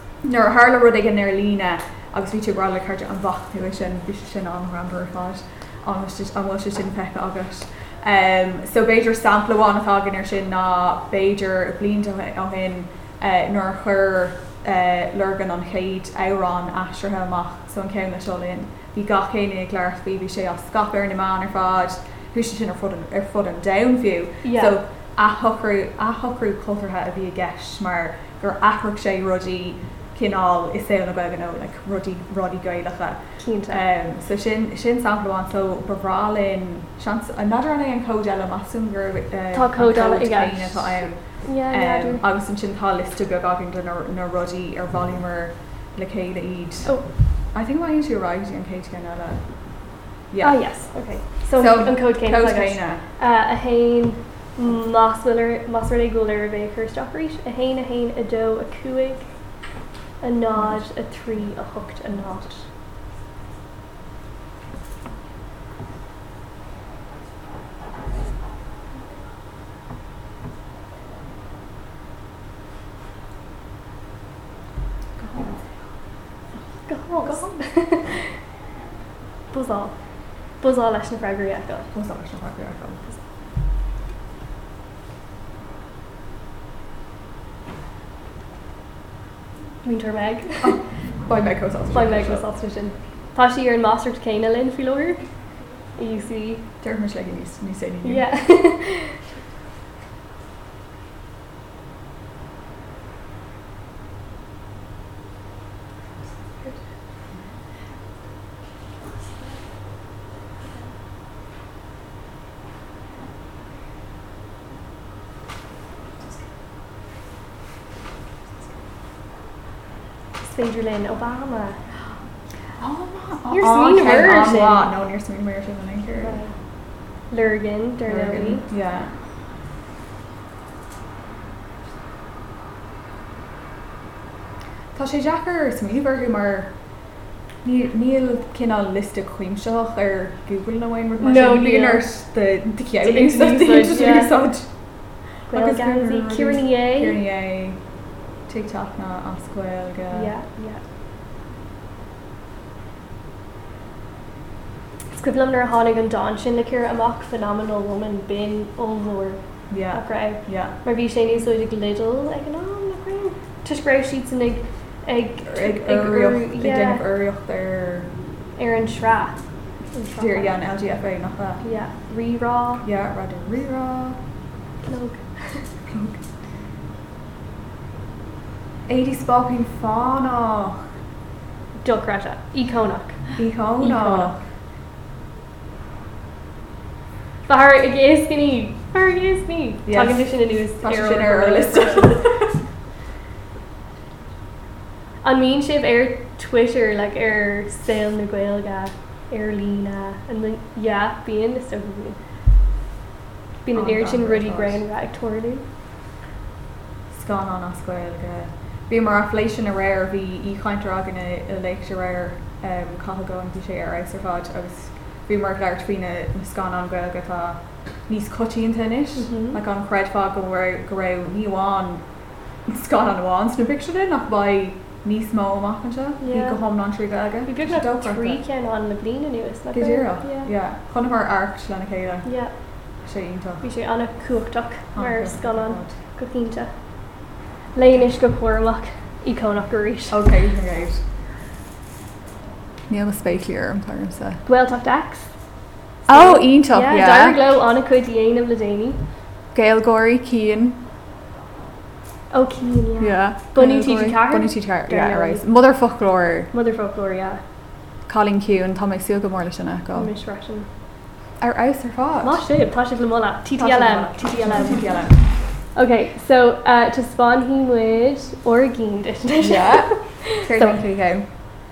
nar hála rud an ar lína agus ví bra le chute an bhachtú sin bhí sin an rambar fáis an bhil se sin pecha agus. Um, so Beiidir sampleháin atá gan ar sin ná Beiidir blionanta á hin uh, nar chur uh, legan an chéad érán astrathe amach so an céim na seolíonn. Bhí ga chéine ag leir fao bhí sé a scapar na man ar fád, thuisi sin ar fud an- ar fud an downfiú. Yeah. So a thocrú a thocrú cultúthe a bhí a gceis mar gur athra sé rudí cinál is éanna began ó le rudí rudí gaiilecha. Cínta. Um, so sin sin samplaán so barálinn another anna an códeile masún gur Tá cód eile i gceist. an. Um, agus an sin tá list go gagan do na na rudí ar volumer le céile iad. Oh. I think mai tú ráid an céit gan eile. Ah Yeah. yes, okay. So So, an code céim Cóid céine. Uh, a hain masfuir goir bheith chu stoéis a hain a hain a dó a cuaig a nád a trí a thucht a nád. e. Buzá Buzá leis na freigraí a go. What's that extra factor I found? Muintear meid. Oh, By Meg Cosell. Fáin meid go sásta sin. Tá si ar an master céine linn fi leir? Easy. Dermish like in East New Sydney. Yeah. Sandra Lynn Obama. Oh, ma- You're oh, seen okay, version. oh, ma- No, you're seen version. I think you're- Lurgan, Dernoby. Lurgan, Yeah. Tá sé Jackar smíhar mar níl cinál lista chuimseach ar Google na bhain mar No, níl. Dating sites, yeah. ceáid Gwyl Agus Gansey, Gwyl Kieran Yeh. é tuach na ascuil go Yeah, yeah. Scribblam nar hánig an don sin le cure amach phenomenal woman bin olmhór a yeah grab. yeah Mar bhí sé níos ag little ag an am na craim. Tus grab sheets in ag ag ag ur- oriocht- ag déanamh yeah, oriocht ar ar an shrá. tíir an LGFA nach le Yeah, re-raw. yeah rá an rirá Plug. Plug. 80 spáin fánach Dog Greta. Econach. í Ícháineach. hána Far a gay skinny. Far a gay skinny. Yes. Talking to Shin and News. Tá sé sin ar list On mean ship air Twitter, like air Sail Nguelga, air Lena, and then, yeah, being the stuff of me. Being an Oh, air God, chin Rudy God. Grand Rag Tornado. sán an ascuil go Bhí mar aflééis sin a e réir bhí í chaintear agan i leiicte réir um, cathgó antí sé ar éis ar fád agus bhí mar leir faoine na scán an goil gotá níos cotíí tenis Mhm. le an creidfá go ra- go raibh níháin scán an bháin sna picture nach ba níos mó amachchante í Yeah. go hom an trí gaige We good enough three can on the Blina News. like, Gé Yeah. chuna mar airt lena chéile Yeah. sé ionach. We should on a cook duck Oh, or skull on. Gofinta. Leinish go Cormac, Econach Garish. Okay, right. Níl na spéiciúr an chum sa. Well talked axe. Oh, Ó ionach Dara glow on a good Yane of Ladani. Gailgóirí cían Oh, Keen, yeah. Bunny TG Carr? Bunítí Yeah, car Mother folklór Mother folklore, yeah. Colin Cún tá ag siú go mórla sinna Oh. go. Mish Russian. Ar aus ar Má fád. sé, tá sé lemola. TTLM. TTLM. TTLM. Okay, so uh, to spawn he would Oregon dish. Yeah. So- Céircé.